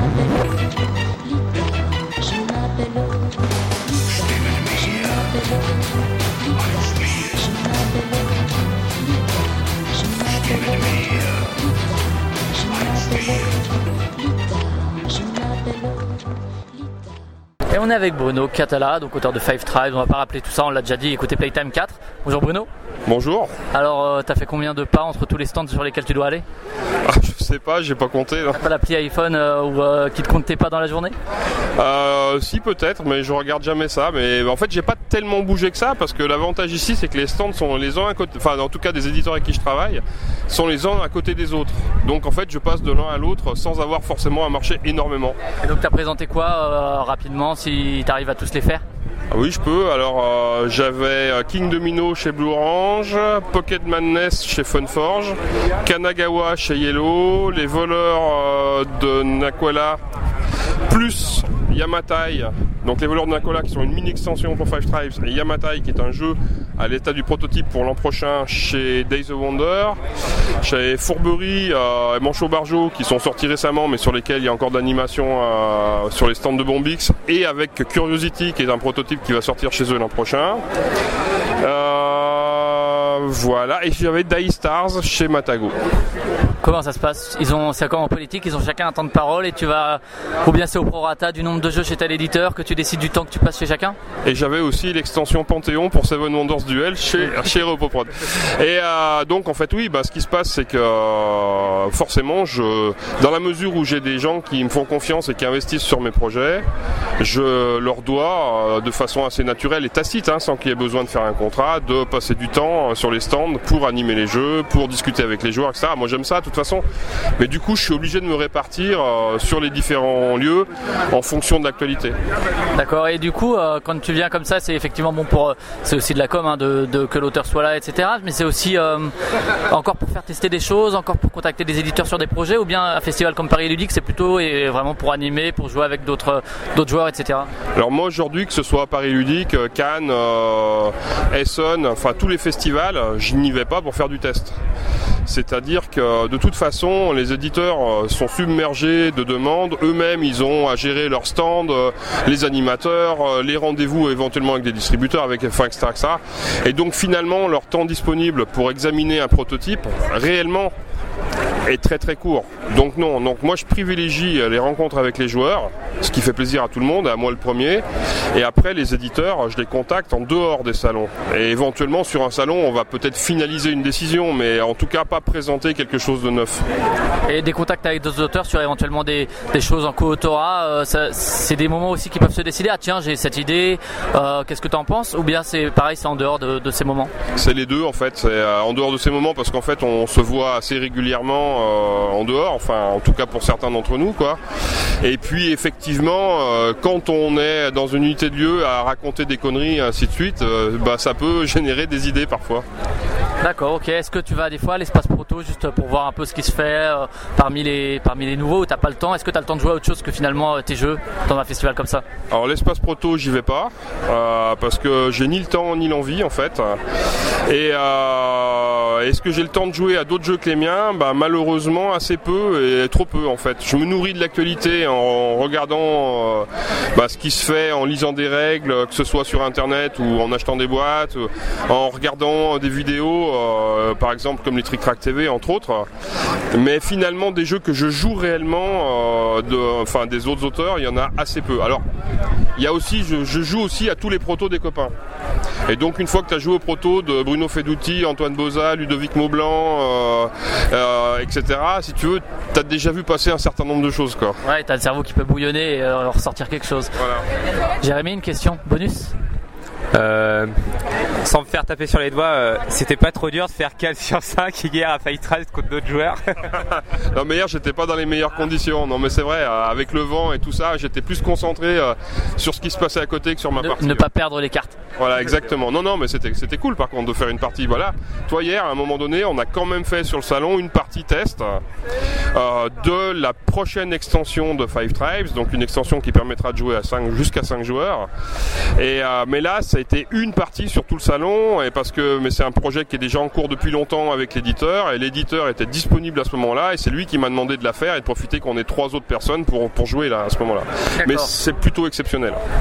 Give it to me. Little Et on est avec Bruno Catala, donc auteur de Five Tribes. On va pas rappeler tout ça, on l'a déjà dit. Écoutez Playtime 4. Bonjour Bruno. Bonjour. Alors, euh, t'as fait combien de pas entre tous les stands sur lesquels tu dois aller? Ah, je sais pas, j'ai pas compté. là. Pas l'appli iPhone euh, ou euh, qui te compte tes pas dans la journée? Euh, si peut-être, mais je regarde jamais ça. Mais en fait, j'ai pas tellement bougé que ça parce que l'avantage ici, c'est que les stands sont les uns à côté, enfin en tout cas des éditeurs avec qui je travaille, sont les uns à côté des autres. Donc en fait, je passe de l'un à l'autre sans avoir forcément à marcher énormément. Et donc t'as présenté quoi euh, rapidement si t'arrives à tous les faire Ah oui, je peux. Alors euh, j'avais euh, King Domino chez Blue Orange, Pocket Madness chez Funforge, Kanagawa chez Yellow, les voleurs euh, de Nakola, plus Yamatai. Donc les voleurs de Nakola qui sont une mini extension pour Five Tribes et Yamatai qui est un jeu à l'état du prototype pour l'an prochain chez Days of Wonder, chez Fourberie euh, et Manchot Barjo qui sont sortis récemment mais sur lesquels il y a encore d'animation euh, sur les stands de Bombix et avec Curiosity qui est un prototype qui va sortir chez eux l'an prochain. Euh, voilà, et j'avais Die Stars chez Matago. Comment ça se passe Ils ont, c'est comme en politique, ils ont chacun un temps de parole et tu vas, ou bien c'est au prorata du nombre de jeux chez tel éditeur que tu décides du temps que tu passes chez chacun Et j'avais aussi l'extension Panthéon pour Seven Wonders Duel chez, chez Repoprod. Et euh, donc en fait oui, bah, ce qui se passe c'est que euh, forcément, je, dans la mesure où j'ai des gens qui me font confiance et qui investissent sur mes projets, je leur dois euh, de façon assez naturelle et tacite, hein, sans qu'il y ait besoin de faire un contrat, de passer du temps sur les stands pour animer les jeux, pour discuter avec les joueurs, etc. Moi j'aime ça de toute façon. Mais du coup je suis obligé de me répartir euh, sur les différents lieux en fonction de l'actualité. D'accord. Et du coup, euh, quand tu viens comme ça, c'est effectivement bon pour, euh, c'est aussi de la com, hein, de, de- que l'auteur soit là, etc. Mais c'est aussi encore pour faire tester des choses, encore pour contacter des éditeurs sur des projets, ou bien un festival comme Paris Ludique, c'est plutôt et vraiment pour animer, pour jouer avec d'autres d'autres joueurs, etc. Alors moi aujourd'hui, que ce soit Paris Ludique, Cannes, Essen, enfin tous les festivals, je n'y vais pas pour faire du test. C'est-à-dire que de toute façon, les éditeurs euh, sont submergés de demandes. Eux-mêmes, ils ont à gérer leur stand, euh, les animateurs, euh, les rendez-vous éventuellement avec des distributeurs, avec enfin, etc. Et donc finalement, leur temps disponible pour examiner un prototype, réellement, est très très court. Donc non, donc moi je privilégie les rencontres avec les joueurs, ce qui fait plaisir à tout le monde, à moi le premier. Et après les éditeurs, je les contacte en dehors des salons. Et éventuellement sur un salon, on va peut-être finaliser une décision, mais en tout cas pas présenter quelque chose de neuf. Et des contacts avec d'autres auteurs sur éventuellement des, des choses en co-autorat, euh, c'est des moments aussi qui peuvent se décider. Ah tiens, j'ai cette idée, euh, qu'est-ce que tu en penses? Ou bien c'est pareil, c'est en dehors de, de ces moments? C'est les deux en fait, c'est euh, en dehors de ces moments parce qu'en fait on se voit assez régulièrement euh, en dehors, enfin en tout cas pour certains d'entre nous quoi. Et puis effectivement, euh, quand on est dans une unité de lieu à raconter des conneries ainsi de suite, euh, bah, ça peut générer des idées parfois. D'accord, ok. Est-ce que tu vas des fois à l'espace juste pour voir un peu ce qui se fait euh, parmi les parmi les nouveaux ou t'as pas le temps Est-ce que t'as le temps de jouer à autre chose que finalement euh, tes jeux dans un festival comme ça Alors l'espace proto, j'y vais pas euh, parce que j'ai ni le temps ni l'envie en fait. Et est-ce que j'ai le temps de jouer à d'autres jeux que les miens? Bah malheureusement assez peu et trop peu en fait. Je me nourris de l'actualité en regardant bah, ce qui se fait, en lisant des règles, que ce soit sur internet ou en achetant des boîtes, en regardant des vidéos, par exemple comme les Trick Track TV entre autres. Mais finalement des jeux que je joue réellement, euh, de, enfin des autres auteurs, il y en a assez peu. Alors il y a aussi, je, je joue aussi à tous les protos des copains. Et donc une fois que tu as joué au proto de Bruno Feduti, Antoine Boza, Ludovic Maublanc, euh, euh, etc., si tu veux, tu as déjà vu passer un certain nombre de choses. Quoi. Ouais, t'as le cerveau qui peut bouillonner et ressortir quelque chose. Voilà. Jérémy, une question bonus? Euh, sans me faire taper sur les doigts, euh, c'était pas trop dur de faire 4 sur 5 hier à Fight contre d'autres joueurs. non mais hier j'étais pas dans les meilleures conditions. Non mais c'est vrai, euh, avec le vent et tout ça, j'étais plus concentré sur ce qui se passait à côté que sur ma partie. Ne pas perdre les cartes. Voilà exactement. Non non mais c'était c'était cool par contre de faire une partie. Voilà. Toi hier à un moment donné, on a quand même fait sur le salon une partie test de la prochaine extension de Five Tribes, donc une extension qui permettra de jouer à 5 jusqu'à 5 joueurs. Et mais là ça a été une partie sur tout le salon et parce que mais c'est un projet qui est déjà en cours depuis longtemps avec l'éditeur et l'éditeur était disponible à ce moment-là et c'est lui qui m'a demandé de la faire et de profiter qu'on ait trois autres personnes pour, pour jouer là à ce moment-là. Mais c'est plutôt exceptionnel.